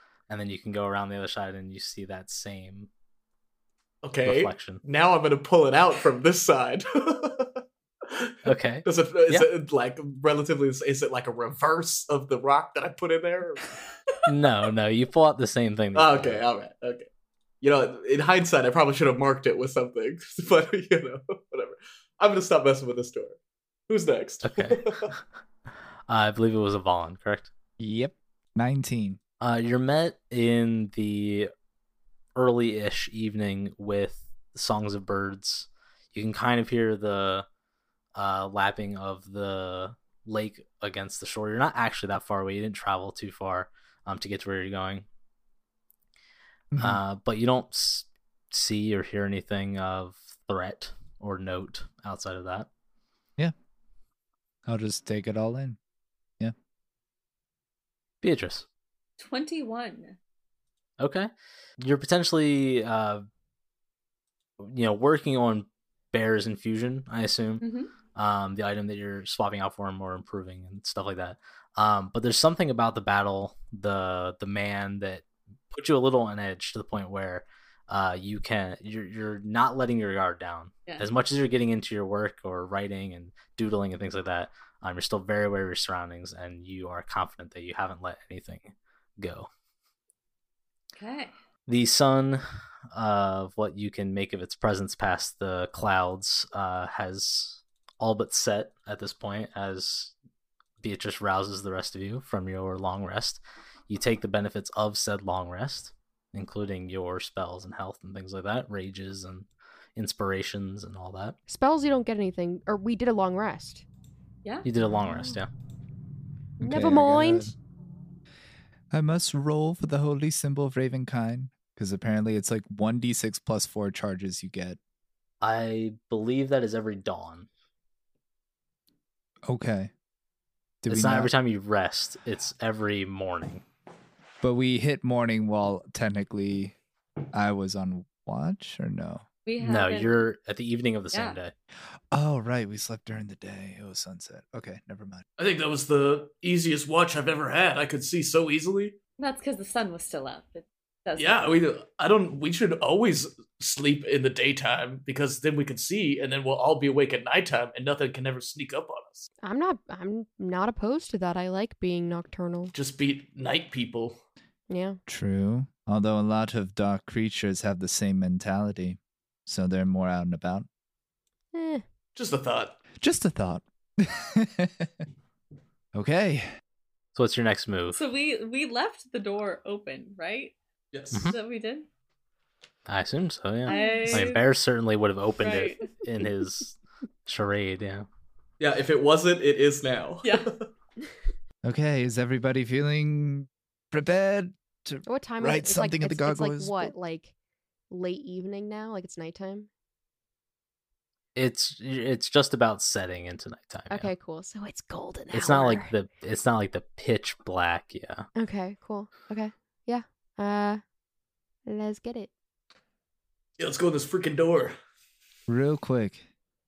and then you can go around the other side and you see that same Okay. reflection. Now I'm gonna pull it out from this side. Okay. Does it, is Yeah. it like relatively? Is it like a reverse of the rock that I put in there? no, no, you pull out the same thing. that Oh, you okay, had. all right, okay. You know, in hindsight, I probably should have marked it with something, but you know, whatever. I'm gonna stop messing with this door. Who's next? Okay. I believe it was a Vaughn, correct? Yep. 19. Uh, you're met in the early ish evening with the songs of birds. You can kind of hear the uh, lapping of the lake against the shore. You're not actually that far away. You didn't travel too far um, to get to where you're going, Mhm. Ah. uh, but you don't s- see or hear anything of threat or note outside of that. I'll just take it all in. Beatrice. 21. Okay. You're potentially, uh, you know, working on Bear's infusion, I assume. Mm-hmm. Um, the item that you're swapping out for him or improving and stuff like that. Um, but there's something about the battle, the the man that puts you a little on edge to the point where uh, you can you're you're not letting your guard down Yeah. as much as you're getting into your work or writing and doodling and things like that. Um, you're still very aware of your surroundings and you are confident that you haven't let anything go Okay. the sun of what you can make of its presence past the clouds uh, has all but set at this point as beatrice rouses the rest of you from your long rest you take the benefits of said long rest including your spells and health and things like that rages and inspirations and all that Spells, you don't get anything. Or we did a long rest. Yeah. you did a long rest yeah Okay, Never I mind. I must roll for the holy symbol of Ravenkind because apparently it's like 1d6 plus 4 charges you get. i believe that is every dawn Okay. Did it's not, every time you rest it's every morning But we hit morning while technically I was on watch or no? We have no an- you're at the evening of the Yeah. same day Oh, right. We slept during the day. It was sunset. Okay, never mind. I think that was the easiest watch I've ever had. I could see so easily. That's because the sun was still up. It does Yeah, we. I don't. We should always sleep in the daytime because then we can see, and then we'll all be awake at nighttime, and nothing can ever sneak up on us. I'm not. I'm not opposed to that. I like being nocturnal. Just beat night people. Yeah. True. Although a lot of dark creatures have the same mentality, so they're more out and about. Eh. Just a thought. Just a thought. okay. so what's your next move So we we left the door open, right? Yes. Mm-hmm. Mhm. Is that what we did? I assume so, yeah. I, I, mean, Bear certainly would have opened right. it in his charade, yeah. Yeah. If it wasn't, it is now. Yeah. Okay. Is everybody feeling prepared to What time Write is it? something in it's the like, it's, gargoyle's like what? book. Like late evening now? Like it's nighttime? It's it's just about setting into nighttime. yeah. Okay, cool. So it's golden It's not like hour. the it's not like the pitch black, yeah. Okay, cool. Okay. Yeah. Uh let's get it. yeah let's go in this freaking door. Real quick,